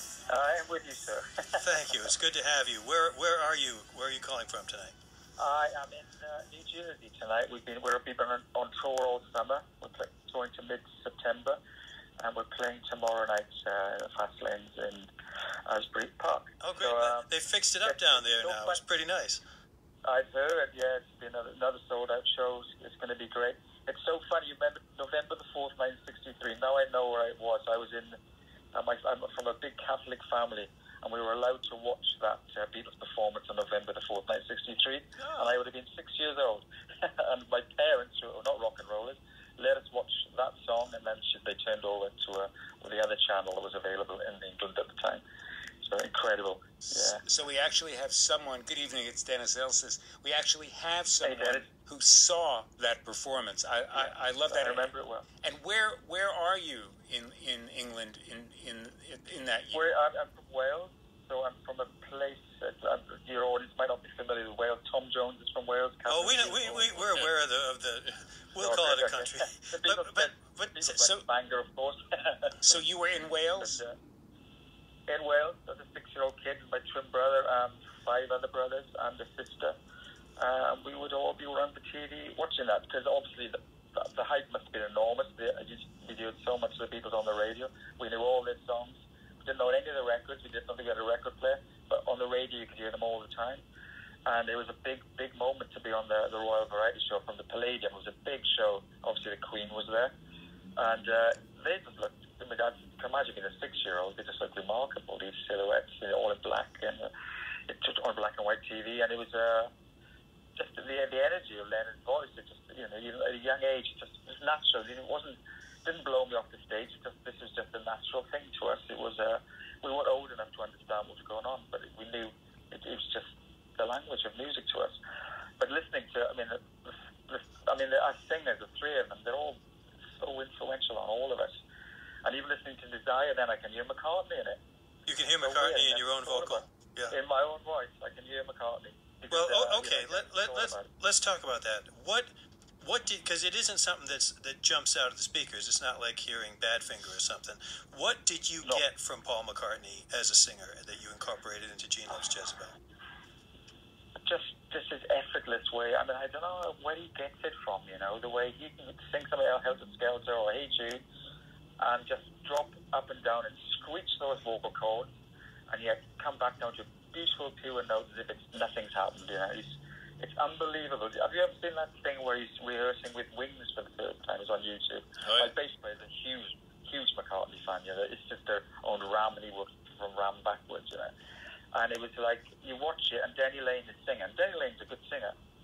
I am with you, sir. Thank you. It's good to have you. Where where are you? Where are you calling from tonight? I am in uh, New Jersey tonight. We've been we've been on, on tour all summer. We're play, going to mid September, and we're playing tomorrow night uh, Fast Lanes in Asbury Park. Oh, great. So, um, they fixed it up down there so now. It's pretty nice. I've heard, yeah, it's been another, another sold out show. It's going to be great. It's so funny. You remember November the 4th, 1963. Now I know where I was. I was in, um, I, I'm from a big Catholic family, and we were allowed to watch that uh, Beatles performance on November the 4th, 1963. Oh. And I would have been six years old. and my parents, who are not rock and rollers, let us watch that song, and then she, they turned over to uh, the other channel that was available in England at the time. So incredible. Yeah. So we actually have someone. Good evening, it's Dennis Elsas. We actually have someone Dennis. who saw that performance. I, I, I love that. I remember it well. And where where are you in, in England in in in that year? I'm, I'm from Wales, so I'm from a place that uh, your audience might not be familiar with Wales. Tom Jones is from Wales. Oh, we know, we, we we're aware of the of the. We'll call it a country. But but but so- Bangor, of course. So you were in Wales. But, uh, in Wales, as a six-year-old kid, my twin brother and five other brothers and a sister, um, we would all be around the TV watching that because obviously the, the, the hype must have been enormous. The, we did so much of the Beatles on the radio. We knew all their songs. We didn't know any of the records. We didn't know we had a record player, but on the radio you could hear them all the time. And it was a big, big moment to be on the, the Royal Variety Show from the Palladium. It was a big show. Obviously, the Queen was there. And uh, they just looked, mean, I can imagine being a six year old, they just looked remarkable. These silhouettes, you know, all in black, and uh, it took on black and white TV. And it was uh, just the, the energy of Lennon's voice. It just, you know, at a young age, it just was natural. It wasn't, didn't blow me off the stage. Just, this was just a natural thing to us. It was, uh, we weren't old enough to understand what was going on, but we knew it, it was just the language of music to us. But listening to, I mean, the, I mean, the, our singers, the three of them, they're all so influential on all of us. And even listening to Desire, then I can hear McCartney in it. You can hear McCartney in your own vocal. Yeah. In my own voice, I can hear McCartney. Well, uh, okay. Let, let, let's let's talk about that. What what did because it isn't something that's that jumps out of the speakers. It's not like hearing Badfinger or something. What did you No. get from Paul McCartney as a singer that you incorporated into Gene Loves Jezebel? just just his effortless way. I mean, I don't know where he gets it from. You know, the way he can sing something like Helter Skelter or Hey Jude, and just drop up and down and screech those vocal chords, and yet come back down to a beautiful pure note as if it's nothing's happened. You know, it's it's unbelievable. Have you ever seen that thing where he's rehearsing with wings for the first time? It's on YouTube. Oh, yeah. My bass player is a huge, huge McCartney fan. You know, it's just their own Ram, and he works from Ram backwards. You know. And it was like you watch it, and Denny Laine is singing. Denny Laine's a good singer,